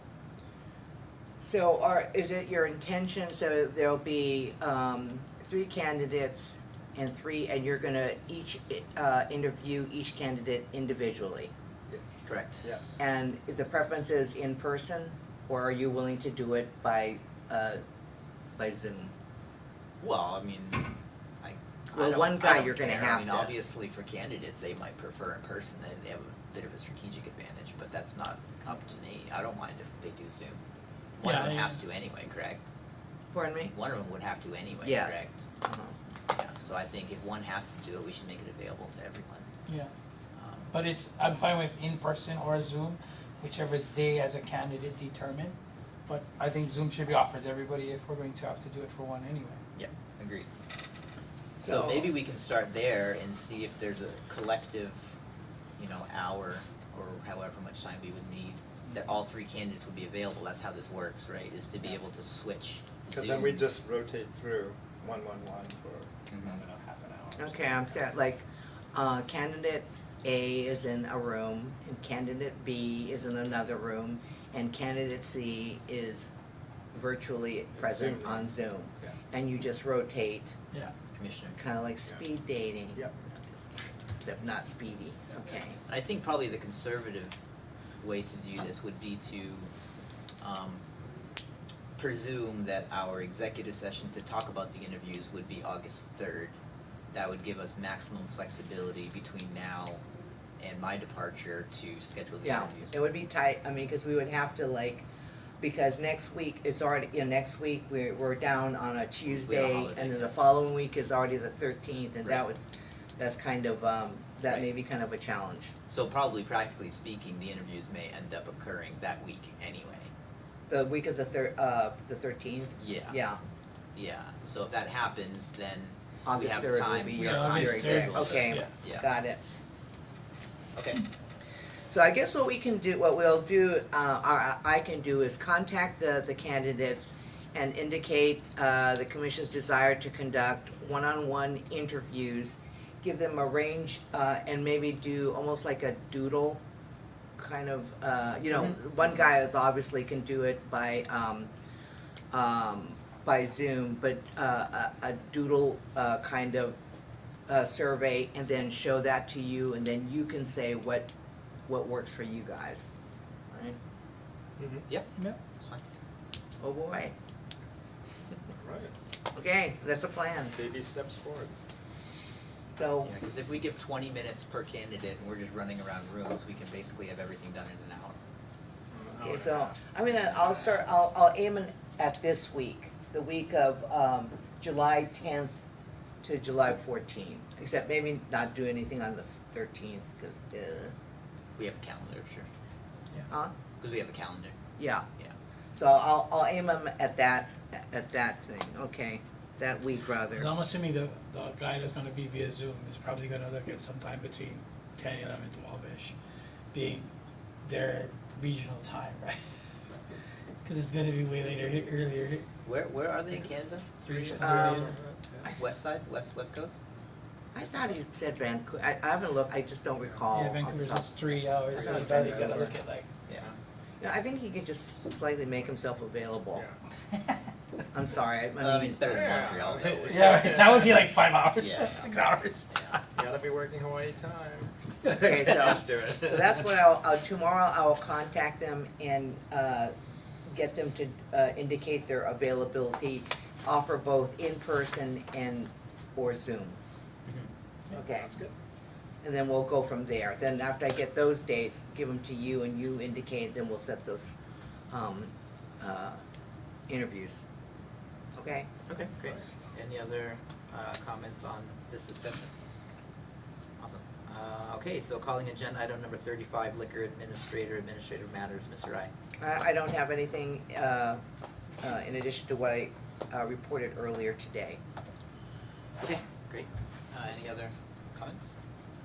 So are, is it your intention, so there'll be, um, three candidates and three, and you're gonna each, uh, interview each candidate individually? Correct? Yeah. And the preference is in person, or are you willing to do it by, uh, by Zoom? Well, I mean, I, I Well, don't- one I guy don't you're gonna care. I have mean, to- obviously for candidates, they might prefer in person, they, they have a bit of a strategic advantage, but that's not up to me. I don't mind if they do Zoom. One of Yeah, them I- has to anyway, correct? Pardon me? One of them would have to anyway, Yes. correct? Uh-huh. Yeah, so I think if one has to do it, we should make it available to everyone. Yeah, Um, but it's, I'm fine with in-person or Zoom, whichever they as a candidate determine. But I think Zoom should be offered to everybody if we're going to have to do it for one anyway. Agreed. So So- maybe we can start there and see if there's a collective, you know, hour or however much time we would need, that all three candidates would be available, that's how this works, right, is to be able to switch Zooms. Cause then we just rotate through one, one, one for, Mhm. I don't know, half an hour. or Okay, I'm set, like, uh, candidate A is in a room, and candidate B is in another room, and candidate C is virtually present Zoom. on Zoom. Yeah. And you just rotate, Commissioner. kinda like speed dating. Yep. Just- Except not speedy, okay. I think probably the conservative way to do this would be to um presume that our executive session to talk about the interviews would be August third. That would give us maximum flexibility between now and my departure to schedule the Yeah, interviews. it would be tight, I mean, cause we would have to like, because next week, it's already, you know, next week, we're, we're down on a Tuesday, holiday. and then the following week is already the thirteenth, and that Right. was, that's kind of, um, that may Right. be kind of a challenge. So probably practically speaking, the interviews may end up occurring that week anyway. The week of the thir- uh, the thirteenth, Yeah, yeah, yeah. So if that happens, then we August have third time, would be we your have time very to August good. schedule third. this. okay, Yeah. Yeah, got it. okay. So I guess what we can do, what we'll do, uh, or I can do is contact the, the candidates and indicate, uh, the commission's desire to conduct one-on-one interviews. Give them a range, uh, and maybe do almost like a doodle kind of, uh, you know, one guy is obviously can do it by, um, um, by Zoom, but, uh, a, a doodle, uh, kind of, uh, survey and then show that to you and then you can say what what works for you guys. Right? something. Yeah. It's fine. Oh boy. Right, Okay, that's a plan. baby steps forward. So Yeah, because if we give twenty minutes per candidate and we're just running around rooms, we can basically have everything done in an hour. An hour okay, and a so half. I'm gonna I'll start I'll I'll aim in at this week, the week of um July tenth to July fourteenth. Except maybe not do anything on the thirteenth, cause uh, We have a calendar, sure, huh? because we have a calendar. Yeah. Yeah. So I'll I'll aim them at that at that thing, okay, that week rather. And I'm assuming the, the guy that's gonna be via Zoom is probably gonna look at sometime between ten, eleven, twelve-ish, being their regional time, right? Cause it's gonna be way later, e- earlier, Where, where are they in Canada? three, Regional- Um, earlier. West side, west, west coast? I thought he said Vancouver. I, I haven't looked. I just don't recall. Yeah, off the Vancouver's top. just three hours, so oh, I you thought gotta, it was gotta Vancouver. look at like, Yeah. No, I think he could just slightly make himself available. Yeah. I'm sorry. I- Well, I I mean, mean, it's better than Yeah. Montreal, though. we're- yeah, right, that would be like five hours, Yeah. six hours. Yeah. You gotta be working Hawaii time. Okay, so- Just do it. so that's what I'll, I'll, tomorrow I will contact them and, uh, get them to, uh, indicate their availability, offer both in person and, or Zoom. Okay. Sounds good. And then we'll go from there. Then after I get those dates, give them to you and you indicate, then we'll set those, um, uh, interviews. Okay? Okay, great. Any other, uh, comments on this discussion? Awesome. Uh, okay, so calling agenda item number thirty-five, liquor administrator, administrative matters, Mr. I. I, I don't have anything, uh, uh, in addition to what I, uh, reported earlier today. Okay, great. Uh, any other comments?